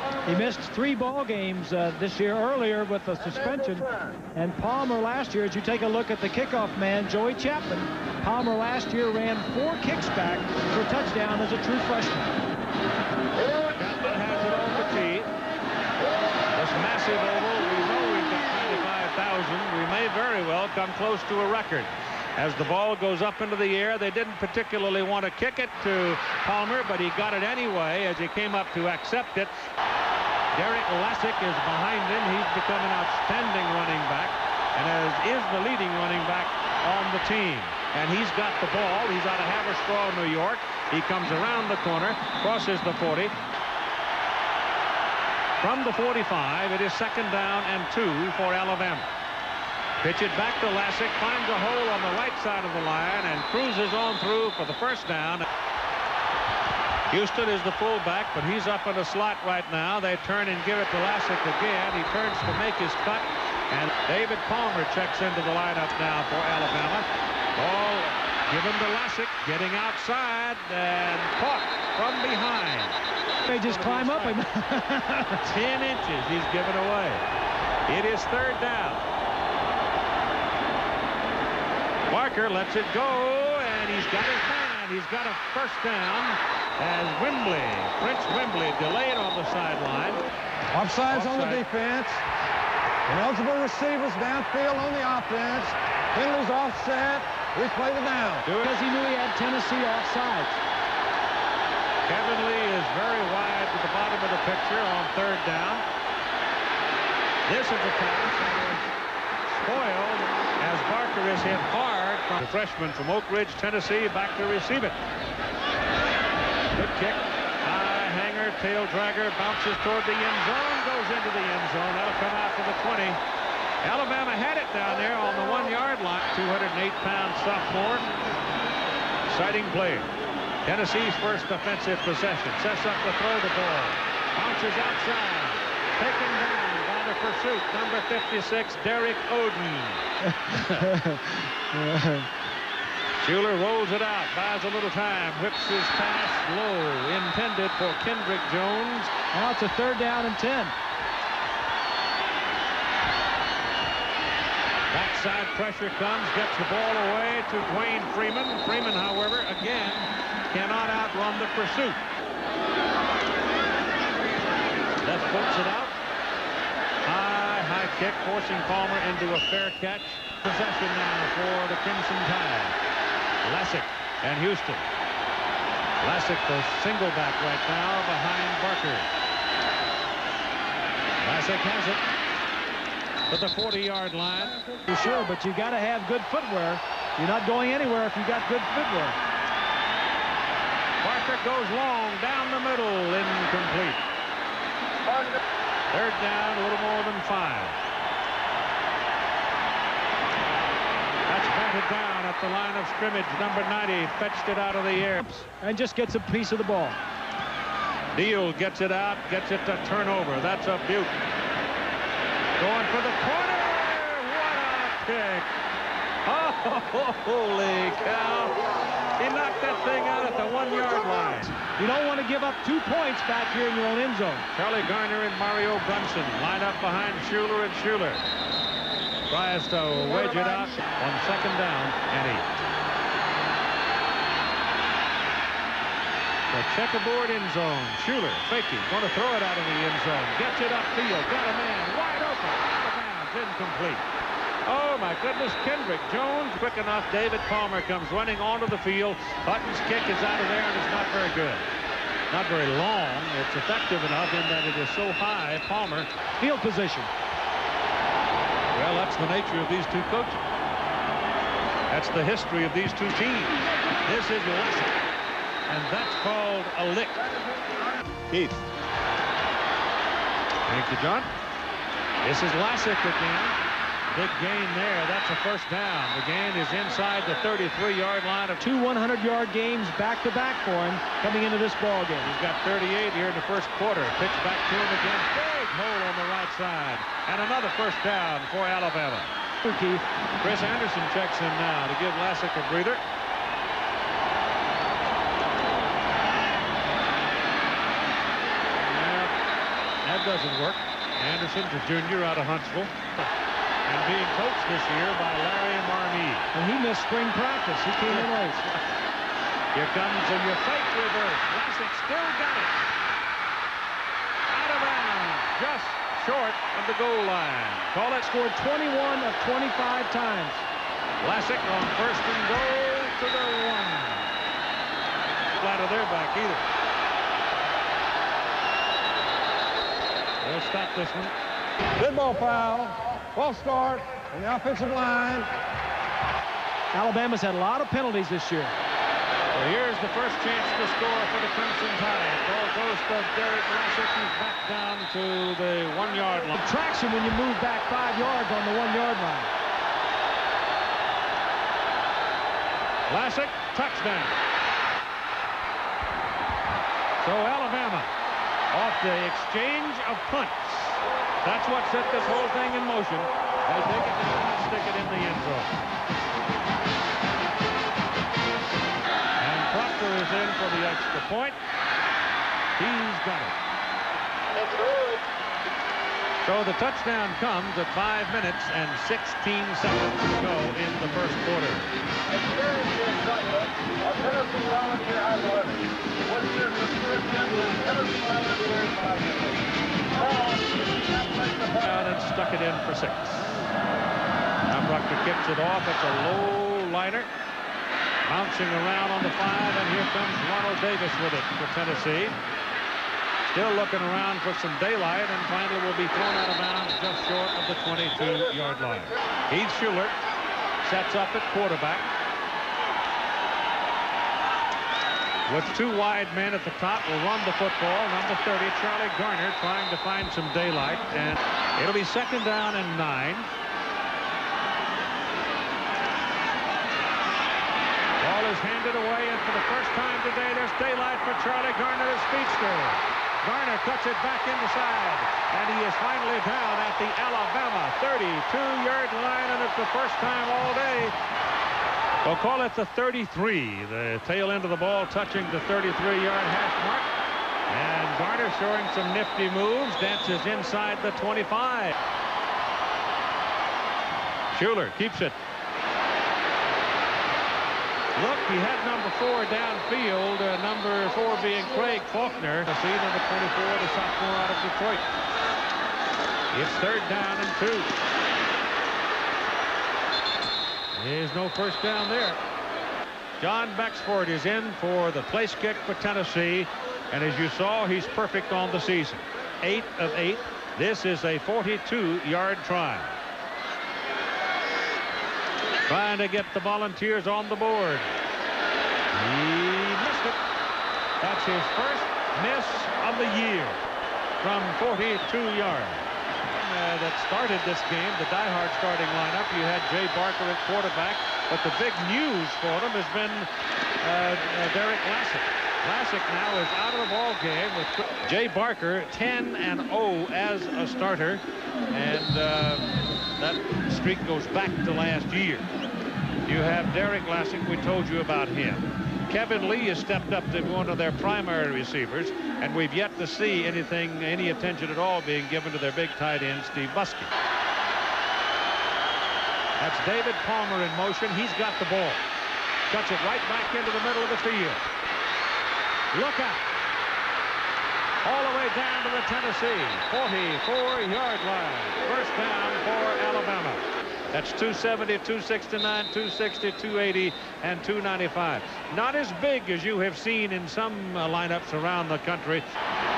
He missed three ball games uh, this year earlier with a suspension. And Palmer last year, as you take a look at the kickoff man, Joey Chapman, Palmer last year ran four kicks back for touchdown as a true freshman. Chapman has it on the tee. This massive oval, we know we've got 25,000. We very come close to a record. As the ball goes up into the air, they didn't particularly want to kick it to Palmer, but he got it anyway as he came up to accept it. Derrick Lassic is behind him. He's become an outstanding running back and as is the leading running back on the team. And he's got the ball. He's out of Haverstraw, New York. He comes around the corner, crosses the 40. From the 45, it is second down and two for Alabama. Pitch it back to Lassic, finds a hole on the right side of the line and cruises on through for the first down. Houston is the fullback, but he's up in the slot right now. They turn and give it to Lassic again. He turns to make his cut, and David Palmer checks into the lineup now for Alabama. Ball given to Lassic, getting outside and caught from behind. They just climb up him. 10 inches he's given away. It is third down. Barker lets it go, and he's got his man. He's got a first down as Wimbley, Prince Wimbley, delayed on the sideline. Offsides on the defense. Ineligible receivers downfield on the offense. Penalties offset. We Replay the down. Because he knew he had Tennessee offsides. Kevin Lee is very wide to the bottom of the picture on third down. This is a pass spoiled as Barker is hit hard from the freshman from Oak Ridge, Tennessee, back to receive it. Good kick. High hanger, tail dragger, bounces toward the end zone, goes into the end zone. That'll come out to the 20. Alabama had it down there on the one-yard line. 208-pound sophomore. Exciting play. Tennessee's first offensive possession. Sets up to throw the ball. Bounces outside. Taken down the pursuit. Number 56, Derrick Oden. Shuler rolls it out, buys a little time, whips his pass low, intended for Kendrick Jones. Now it's a third down and 10. Backside pressure comes, gets the ball away to Dwayne Freeman. Freeman, however, again, cannot outrun the pursuit. Left puts it out. Kick, forcing Palmer into a fair catch. Possession now for the Crimson Tide. Lassic and Houston. Lassic the single back right now behind Barker. Lassic has it to the 40-yard line. For sure, but you got to have good footwear. You're not going anywhere if you got good footwear. Barker goes long down the middle, incomplete. Third down, a little more than five. Batted down at the line of scrimmage. Number 90 fetched it out of the air. And just gets a piece of the ball. Neal gets it out, gets it to turnover. That's a beaut. Going for the corner. What a kick. Oh, holy cow. He knocked that thing out at the one-yard line. You don't want to give up two points back here in your own end zone. Charlie Garner and Mario Brunson line up behind Shuler and Shuler. Tries to wedge it out on second down and eight. The checkerboard end zone. Shuler faking, going to throw it out of the end zone. Gets it upfield, got a man wide open, out of bounds, incomplete. Oh my goodness, Kendrick Jones quick enough. David Palmer comes running onto the field. Hutton's kick is out of there and it's not very good. Not very long. It's effective enough in that it is so high. Palmer. Field position. That's the nature of these two coaches. That's the history of these two teams. This is Lassic. And that's called a lick. Keith. Thank you, John. This is Lassic again. Big gain there. That's a first down. The gain is inside the 33-yard line of two 100-yard games back-to-back -back for him coming into this ball game. He's got 38 here in the first quarter. Pitch back to him again. Big hole on the right side. And another first down for Alabama. Keith. Chris Anderson checks in now to give Lassic a breather. that doesn't work. Anderson's a junior out of Huntsville and being coached this year by Larry Marmee. And he missed spring practice. He came in late. Here comes a your fake reverse. Lassic still got it. Out of bounds. Just short of the goal line. Call it scored 21 of 25 times. Lassic on first and goal to the one. Flat of their back either. They'll stop this one. Good ball foul. False start on the offensive line. Alabama's had a lot of penalties this year. Well, here's the first chance to score for the Crimson Tide. Ball goes to Derrick Lassic. He's back down to the one-yard line. Traction when you move back five yards on the one-yard line. Lassic, touchdown. So Alabama off the exchange of punts. That's what set this whole thing in motion. They take it down and stick it in the end zone. And Proctor is in for the extra point. He's got it. So the touchdown comes at 5 minutes and 16 seconds to go in the first quarter. Down and stuck it in for six. Now Proctor kicks it off. It's a low liner. Bouncing around on the five, and here comes Ronald Davis with it for Tennessee. Still looking around for some daylight and finally will be thrown out of bounds just short of the 22-yard line. Heath Shuler sets up at quarterback. With two wide men at the top will run the football. Number 30, Charlie Garner, trying to find some daylight. And it'll be second down and nine. Ball is handed away, and for the first time today, there's daylight for Charlie Garner, the speedster. Garner cuts it back inside, and he is finally down at the Alabama 32-yard line, and it's the first time all day. We'll call it the 33. The tail end of the ball touching the 33-yard hash mark. And Garner showing some nifty moves, dances inside the 25. Shuler keeps it. Look, he had number four downfield, uh, number four being Craig Faulkner. The see number 24, the sophomore out of Detroit. It's third down and two. There's no first down there. John Becksvoort is in for the place kick for Tennessee. And as you saw, he's perfect on the season. Eight of eight. This is a 42-yard try. Trying to get the Volunteers on the board. He missed it. That's his first miss of the year from 42 yards. Uh, that started this game, the diehard starting lineup. You had Jay Barker at quarterback, but the big news for them has been uh, uh, Derrick Lassic. Lassic now is out of the ball game with Jay Barker 10 and 0 as a starter, and uh, that streak goes back to last year. You have Derrick Lassic. We told you about him. Kevin Lee has stepped up to one of their primary receivers, and we've yet to see anything, any attention at all being given to their big tight end, Steve Busky. That's David Palmer in motion. He's got the ball. Cuts it right back into the middle of the field. Look out. All the way down to the Tennessee 44-yard line. First down for Alabama. That's 270, 269, 260, 280, and 295. Not as big as you have seen in some uh, lineups around the country.